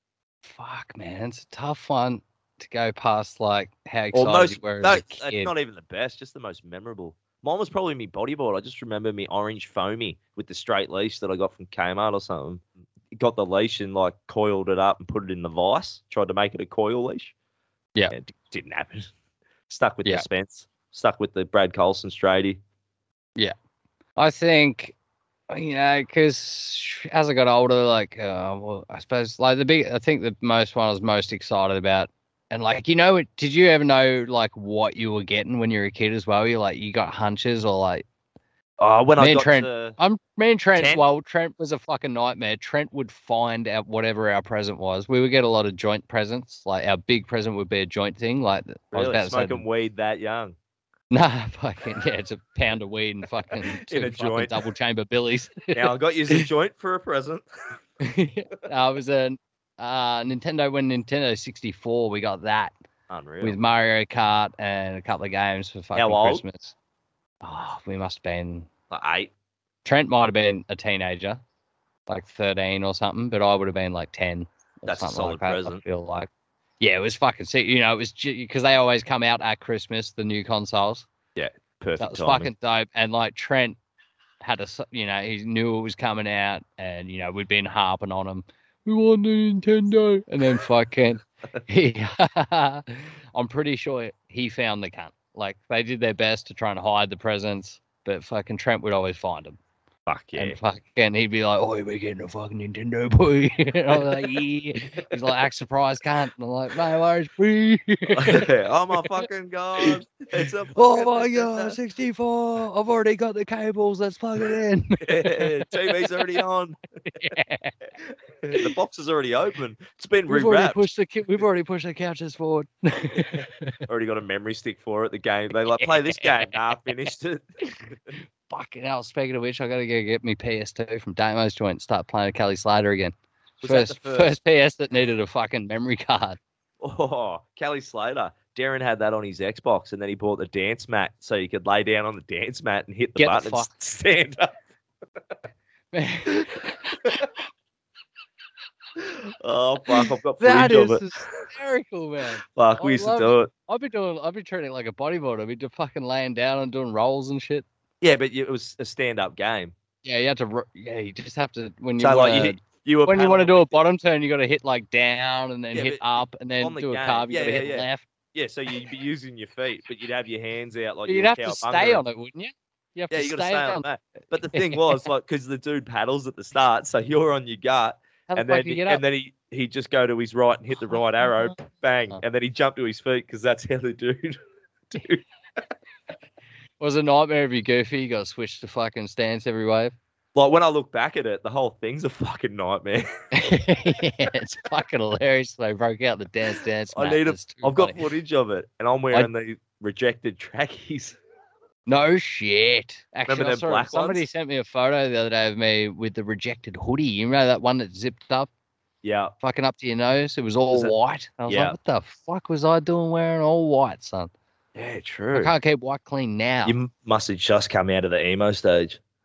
Fuck, man, it's a tough one to go past. Like how Or excited you most, were as no, a uh, kid. not even the best, just the most memorable. Mine was probably me bodyboard. I just remember me orange foamy with the straight leash that I got from Kmart or something. Got the leash and like coiled it up and put it in the vice. Tried to make it a coil leash. Yeah. it d- didn't happen. Stuck with Yeah. the Spence. Stuck with the Brad Colson straighty. I think, uh, you know, because as I got older, like, uh, well, I suppose, like the big, I think the most one I was most excited about, and like, you know, did you ever know like what you were getting when you were a kid as well? You like, you got hunches or like. Oh, when Me I and got Trent- to- I'm me and Trent. Trent? Well, Trent was a fucking nightmare. Trent would find out whatever our present was. We would get a lot of joint presents. Like our big present would be a joint thing. Like th- I was really about to say, smoking weed that young. nah, fucking yeah, it's a pound of weed and fucking two a fucking joint. double chamber billies. Now I got you a joint for a present. I was a uh, Nintendo when Nintendo 64. We got that Unreal. with Mario Kart and a couple of games for fucking old? Christmas. Oh, we must have been like eight. Trent might have been a teenager, like 13 or something, but I would have been like 10. or That's something a like solid that, present. I feel like. Yeah, it was fucking sick. You know, it was because they always come out at Christmas, the new consoles. Perfect That was timing. fucking dope. And like Trent had a, s- you know, he knew it was coming out and, you know, we'd been harping on him. We want the Nintendo. And then fucking, he, I'm pretty sure he found the cunt. Like they did their best to try and hide the presents, but fucking Trent would always find them. Fuck yeah. And fucking, he'd be like, "Oh, we're getting a fucking Nintendo boy." and I was like, "Yeah." He's like, "Act surprised, cunt." And I'm like, "No worries, boy." oh my fucking god! It's a oh fucking my god, Nintendo. 64! I've already got the cables. Let's plug it in. TV's already on. the box is already open. It's been we've already rewrapped. Already, pushed the ca- we've already pushed the couches forward. got a memory stick for it. The game they like play this game. Nah, finished it. fucking hell. Speaking of which, I gotta go get me PS2 from Damo's joint and start playing Kelly Slater again. Was that the First, first PS that needed a fucking memory card. Oh, Kelly Slater. Darren had that on his Xbox, and then he bought the dance mat so you could lay down on the dance mat and hit the Get the button and fuck- s- stand up. Man, Oh fuck! I've got that footage is of it. hysterical, man. Fuck, I we used to love do it. I've been doing, I've been treating it like a bodybuilder. I've been just fucking laying down and doing rolls and shit. Yeah, but it was a stand-up game. Yeah, you have to, ro- yeah, you just have to when you So wanna, like you, you were when you want to paddling- do a bottom turn, you got to hit like down and then Yeah, hit but up and then on the do a game- carve. You yeah, got to yeah, hit yeah. left. Yeah, so you'd be using your feet, but you'd have your hands out like You'd you were have to stay cowabunga. on it, wouldn't you? You have Yeah, to you got to stay, stay on that. But the thing was, like, because the dude paddles at the start, so you're on your gut, How the and fuck then do you get and up? then he he just go to his right and hit the right arrow, Oh. bang, and then he jumped to his feet because that's how the dude. dude. It was a nightmare if you goofy. You got to switch to fucking stance every wave. Like when I look back at it, the whole thing's a fucking nightmare. it's fucking hilarious. They broke out the dance dance. I mat. need a- It's too I've got funny. footage of it, and I'm wearing the rejected trackies. no shit. Actually, Remember I them saw- black somebody ones? sent me a photo the other day of me with the rejected hoodie. You remember that one that zipped up, Yeah, fucking up to your nose? It was all Was it- white. I was Yeah. like, what the fuck was I doing wearing all white, son? yeah, I true. can't keep white clean now. You m- must have just come out of the emo stage.